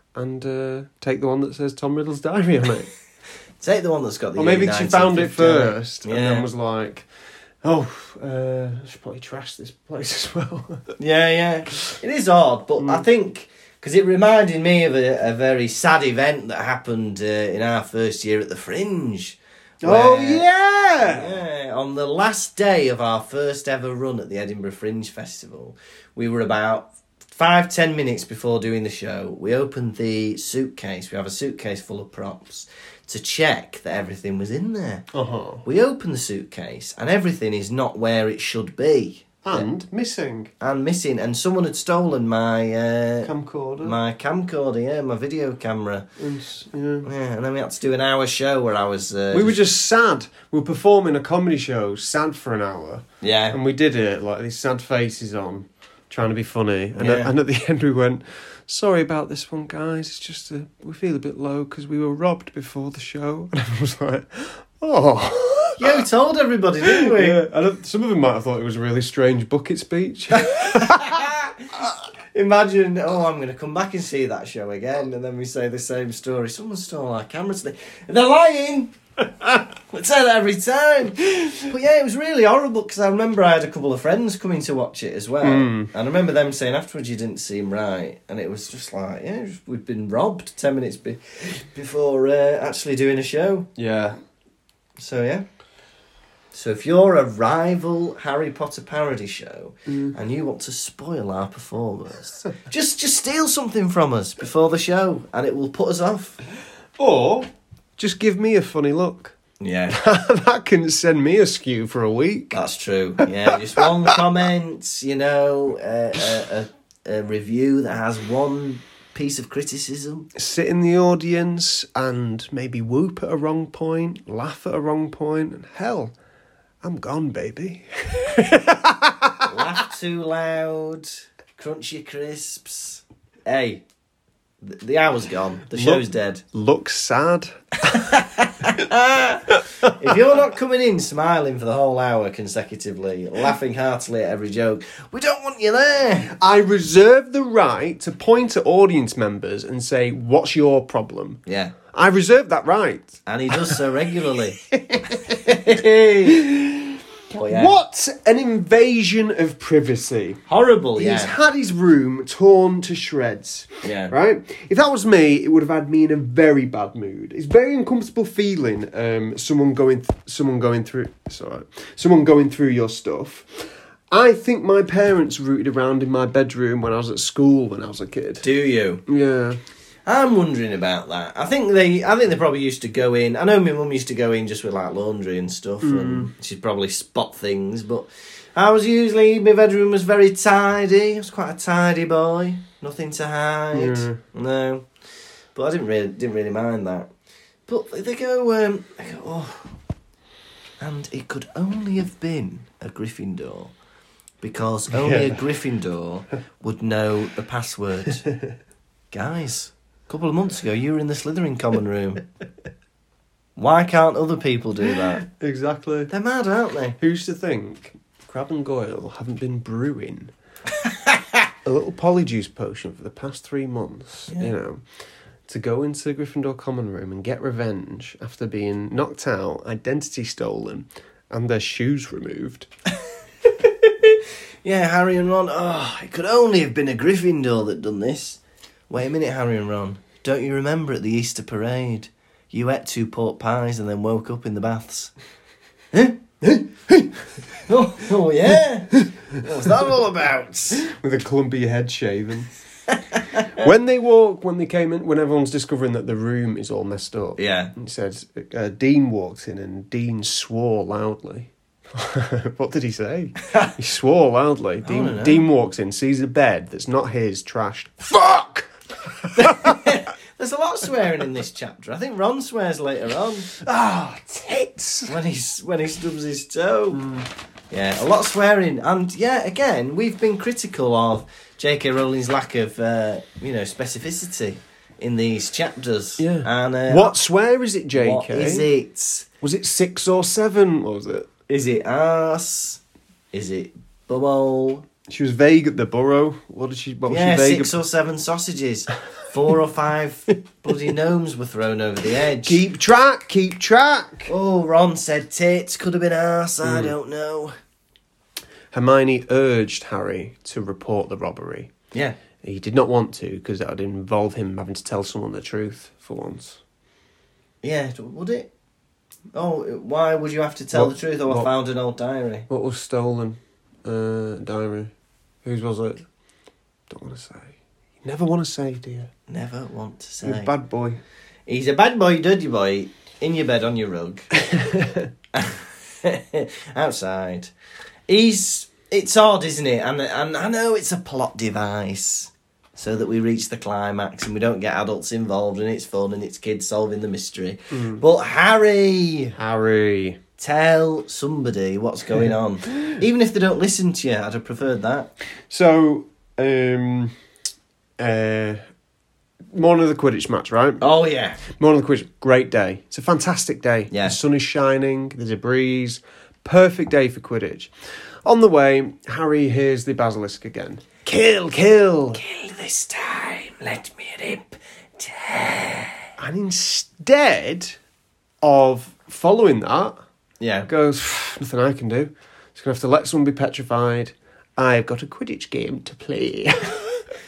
and uh, take the one that says Tom Riddle's diary on it. Take the one that's got the. or maybe year she found it 1958. first and Yeah. then was like, oh, uh, I should probably trash this place as well. yeah, yeah. It is odd, but Mm. I think because it reminded me of a, a very sad event that happened uh, in our first year at the Fringe. oh, where- yeah! Yeah, on the last day of our first ever run at the Edinburgh Fringe Festival, we were about five, ten minutes before doing the show. We opened the suitcase, we have a suitcase full of props to check that everything was in there. Uh-huh. We open the suitcase and everything is not where it should be. And missing And missing, and someone had stolen my uh, camcorder. my camcorder, yeah, my video camera, and s- yeah. yeah, and then we had to do an hour show where I was. Uh, We were just sad. We were performing a comedy show, sad for an hour, yeah, and we did it like these sad faces on, trying to be funny. And, Yeah. and at the end, we went, "Sorry about this one, guys. It's just uh, we feel a bit low because we were robbed before the show." And everyone was like, "Oh." Yeah, we told everybody, didn't we? Yeah, I don't, some of them might have thought it was a really strange bucket speech. Imagine, oh, I'm going to come back and see that show again, and then we say the same story. Someone stole our camera today. They're lying! we say that every time. But yeah, it was really horrible because I remember I had a couple of friends coming to watch it as well. And I remember them saying afterwards you didn't seem right. And it was just like, yeah, it was- we'd been robbed 10 minutes be- before uh, actually doing a show. yeah. So yeah. So if you're a rival Harry Potter parody show and you want to spoil our performance, just just steal something from us before the show and it will put us off. Or just give me a funny look. Yeah, that can send me askew for a week. that's true. Yeah, just one comment, you know, a, a, a, a review that has one piece of criticism. Sit in the audience and maybe whoop at a wrong point, laugh at a wrong point, and hell, I'm gone, baby. laugh too loud, crunch your crisps. Hey, th- the hour's gone. The show's Look- dead. Looks sad. if you're not coming in smiling for the whole hour consecutively, laughing heartily at every joke, we don't want you there. I reserve the right to point at audience members and say, What's your problem? Yeah. I reserve that right. And he does so regularly. Oh, yeah. What an invasion of privacy. Horrible, He's yeah. had his room torn to shreds. Yeah. Right? If that was me, it would have had me in a very bad mood. It's a very uncomfortable feeling um someone going th- someone going through sorry. Someone going through your stuff. I think my parents rooted around in my bedroom when I was at school when I was a kid. Do you? yeah. I'm wondering about that. I think they, I think they probably used to go in. I know my mum used to go in just with like laundry and stuff, and she'd probably spot things. But I was usually my bedroom was very tidy. I was quite a tidy boy. Nothing to hide. Yeah. No, but I didn't really didn't really mind that. But they- they go, um, they go, oh, and it could only have been a Gryffindor. Because only a Yeah. Gryffindor would know the password. Guys, a couple of months ago, you were in the Slytherin common room. Why can't other people do that? Exactly. They're mad, aren't they? Who's to think Crab and Goyle haven't been brewing a little polyjuice potion for the past three months, Yeah. you know, to go into the Gryffindor common room and get revenge after being knocked out, identity stolen, and their shoes removed? Yeah, Harry and Ron. Oh, it could only have been a Gryffindor that done this. Wait a minute, Harry and Ron. Don't you remember at the Easter parade? You ate two pork pies and then woke up in the baths. oh, oh, yeah. What's that all about? With a clumpy head shaven. when they walk, when they came in, when everyone's discovering that the room is all messed up. Yeah. And says, uh, Dean walked in and Dean swore loudly. what did he say? he swore loudly. don't know. Dean, Dean walks in, sees a bed that's not his, trashed. Fuck! There's a lot of swearing in this chapter. I think Ron swears later on. Ah, tits! when he when he stubs his toe. Yeah, a lot of swearing, and yeah, again, we've been critical of J.K. Rowling's lack of uh, you know specificity in these chapters. Yeah. and uh, what swear is it, JK? what is it? Was it six or seven? What was it? Is it ass? Is it bubble? She was vague at the borough. What did she? What was Yeah, she vague? six or seven sausages. Four or five bloody gnomes were thrown over the edge. keep track. Keep track. Oh, Ron said tits. Could have been ass. I Mm. don't know. Hermione urged Harry to report the robbery. Yeah. He did not want to because that would involve him having to tell someone the truth for once. Yeah, d- would it? Oh, why would you have to tell What- the truth? Oh, I what- found an old diary. What was stolen? Uh, diary. Whose was it? Don't want to say. You never want to say, dear. Never want to say. You're a bad boy. He's a bad boy, dirty boy, in your bed on your rug, outside. He's. It's odd, isn't it? And and I know it's a plot device, so that we reach the climax and we don't get adults involved, and it's fun and it's kids solving the mystery. Mm. But Harry. Harry. Tell somebody what's going on. Even if they don't listen to you, I'd have preferred that. So, um, uh, morning of the Quidditch match, right? Oh yeah. Morning of the Quidditch, great day. It's a fantastic day. Yeah. The sun is shining, there's a breeze. Perfect day for Quidditch. On the way, Harry hears the basilisk again. Kill, kill! Kill this time. Let me rip. And instead of following that, Yeah. goes, "Phew, nothing I can do. Just gonna have to let someone be petrified. I've got a Quidditch game to play.